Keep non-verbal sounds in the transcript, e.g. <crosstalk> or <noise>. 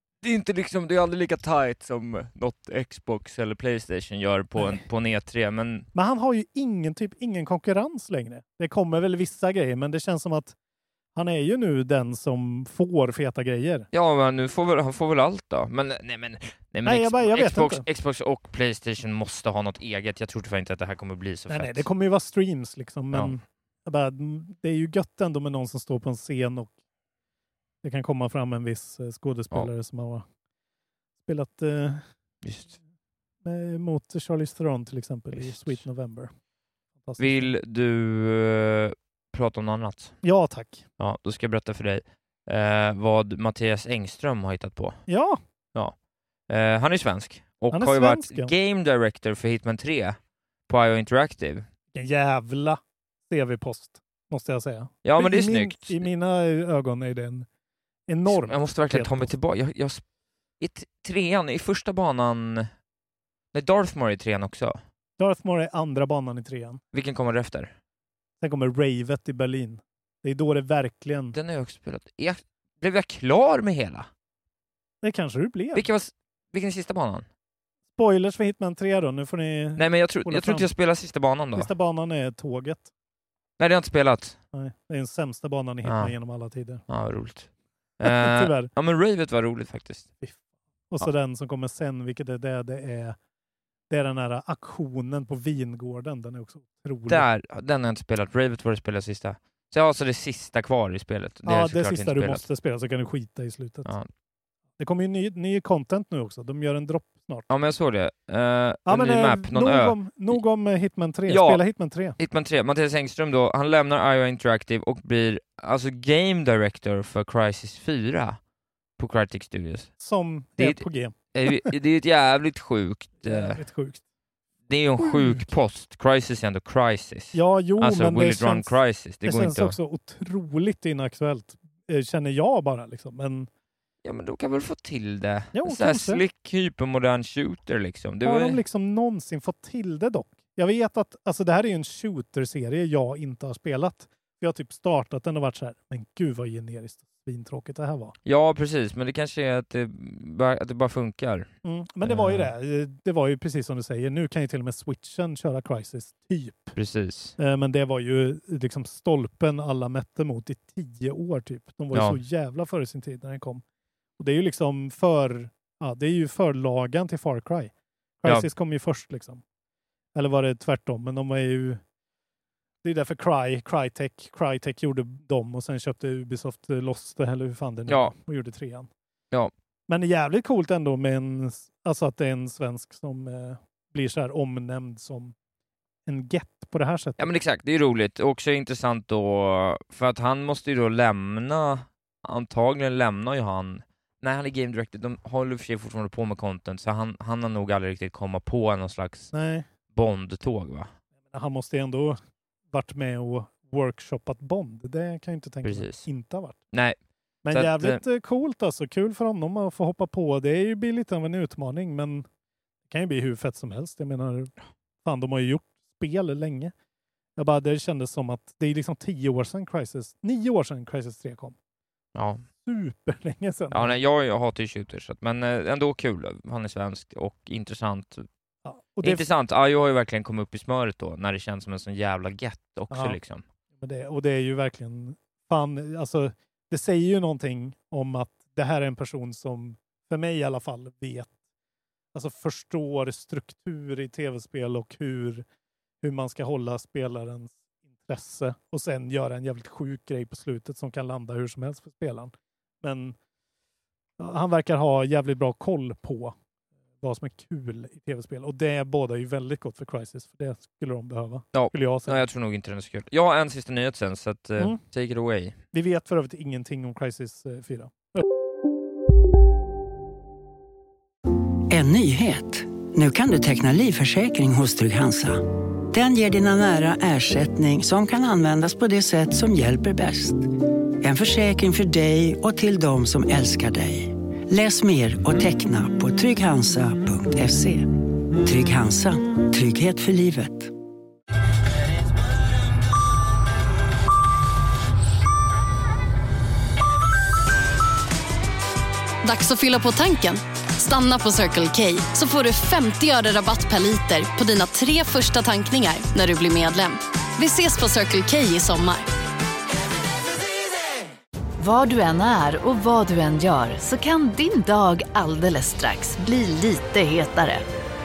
det är inte liksom, det är aldrig lika tight som något Xbox eller Playstation gör på en, på en E3, men men han har ju ingen, typ, ingen konkurrens längre. Det kommer väl vissa grejer, men det känns som att han är ju nu den som får feta grejer. ja men nu får väl, han får väl allt då. Men nej men, nej, men Nej, jag Ex- bara- jag vet Xbox, inte. Xbox och Playstation måste ha något eget, jag tror tyvärr inte att det här kommer bli så Nej, fett. nej, det kommer ju vara streams liksom, men Ja. jag bara, mm, det är ju gött ändå med någon som står på en scen och det kan komma fram en viss eh, skådespelare som har spelat eh, Just. med- mot Charlize Theron till exempel i Just. Sweet November. Fantastiskt. Vill du eh, prata om något annat? Ja, tack. Ja, då ska jag berätta för dig eh, vad Mattias Engström har hittat på. Ja, Eh, han är svensk och Han är har ju varit svensk, ja. Game Director för Hitman 3 på IO Interactive. en jävla CV-post måste jag säga. Ja, I men det är min, snyggt. I mina ögon är det en enorm. Jag måste verkligen ta mig fet-post. tillbaka. Jag, jag, sp- I t- trean, i första banan... Nej, Darth Maul är i trean också. Darth Maul är andra banan i trean. Vilken kommer efter? Sen kommer ravet i Berlin. Det är då det verkligen... Den har jag också spelat. Är Jag, blev jag klar med hela? Det kanske du blev. Vilken, var, s- vilken är sista banan? Spoilers för Hitman 3 då. Nu får ni... Nej, men jag, tror- Spola jag tror inte fram. jag spelade sista banan då. Sista banan är tåget. Nej, det har jag inte spelat. Nej, det är den sämsta banan i Hitman Ja. genom alla tider. <laughs> Ja, vad roligt. Eh, Tyvärr. ja, men Ravet var roligt faktiskt. Och så den som kommer sen, vilket är det, det är... Det är den här aktionen på vingården. Den är också otrolig. Där, den har jag inte spelat. Ravet var det spelade sista. Så jag har alltså det sista kvar i spelet. Det har ja, jag det såklart sista inte du spelat. måste spela så kan du skita i slutet. Ja. Det kommer ju ny, ny content nu också. De gör en dropp snart. Ja, men jag såg det. Eh, en ny eh, map, någon nog, ö. Om, nog om eh, Hitman 3. Ja. Spela Hitman 3. Hitman 3, Mattias Engström då, han lämnar IO Interactive och blir alltså Game Director för Crisis 4 på Crytek Studios. Som Det är är ett- på G. Eh, vi- <laughs> Det är ju ett jävligt sjukt, eh, Jävligt sjukt. det är ju en sjuk post. Crisis är ändå Crisis. Ja, jo, Alltså men det Will it run känns, Crisis, det, det går känns inte att... också otroligt inaktuellt. eh, Känner jag bara liksom. Men Ja men då kan väl få till det. Jo, Så här kanske. slick hypermodern shooter liksom. Det har var... de liksom någonsin fått till det dock? Jag vet att alltså, det här är ju en shooter-serie jag inte har spelat. Jag har typ startat den och varit så här, men gud vad generiskt och svintråkigt det här var. Ja precis, men det kanske är att det, bara- att det bara funkar. Mm. Men det var ju Eh. det. Eh, Det var ju precis som du säger. Nu kan ju till och med switchen köra Crisis, typ. Precis. Eh, Men det var ju liksom stolpen alla mätte mot i tio år typ. De var Ja. ju så jävla före sin tid när den kom. Och det är ju liksom för, ja, det är ju förlagan till Far Cry. Ja. Crisis kom ju först liksom. Eller var det tvärtom? Men de var ju... Det är därför Cry, Crytek, Crytek gjorde dem och sen köpte Ubisoft eh, loss det, eller hur fan det nu Ja. och gjorde trean. Ja. Men det är jävligt coolt ändå med en, alltså att det är en svensk som eh, blir så här omnämnd som en get på det här sättet. Ja men exakt, det är roligt. Och också intressant då, för att han måste ju då lämna, antagligen lämnar ju han, nej han är game director, de håller i och för sig fortfarande på med content, så han, han har nog aldrig riktigt komma på någon slags Nej, Bond-tåg va? men han måste ju ändå varit med och workshoppat Bond. Det kan jag inte tänka mig Precis. inte har varit. Nej, Men Så att, jävligt eh, coolt alltså. Kul för honom att få hoppa på. Det är ju blir lite av en utmaning, men det kan ju bli hur fett som helst. Jag menar, fan de har ju gjort spel länge. Jag bara, det kändes som att det är liksom tio år sedan Crisis, nio år sedan Crisis 3 kom. ja. Superlänge sedan. ja nej, jag, jag hatar ju shooters, så att- men eh, ändå kul. Han är svensk och intressant. Ja, och det, Intressant, Ayo har ju verkligen kommit upp i smöret då, när det känns som en sån jävla get också Ja. liksom. Men det, och det är ju verkligen, fan, alltså det säger ju någonting om att det här är en person som, för mig i alla fall, vet, alltså förstår struktur i tv-spel och hur, hur man ska hålla spelarens intresse och sen göra en jävligt sjuk grej på slutet som kan landa hur som helst för spelaren. Men ja, han verkar ha jävligt bra koll på vad som är kul i tv-spel och det båda ju väldigt gott för Crisis, för det skulle de behöva. Ja. Skulle jag säga. Nej, jag tror nog inte den är så kul. Jag har en sista nyhet sen, så att, eh, Mm. take it away. Vi vet för övrigt ingenting om Crisis eh, 4. En nyhet. Nu kan du teckna livförsäkring hos Trygg-Hansa. Den ger dina nära ersättning som kan användas på det sätt som hjälper bäst. En försäkring för dig och till de som älskar dig. Läs mer och teckna på trygghansa.se. Trygg Hansa. Trygghet för livet. Dags att fylla på tanken. Stanna på Circle K så får du 50 öre rabatt per liter på dina tre första tankningar när du blir medlem. Vi ses på Circle K i sommar. Var du än är och vad du än gör så kan din dag alldeles strax bli lite hetare.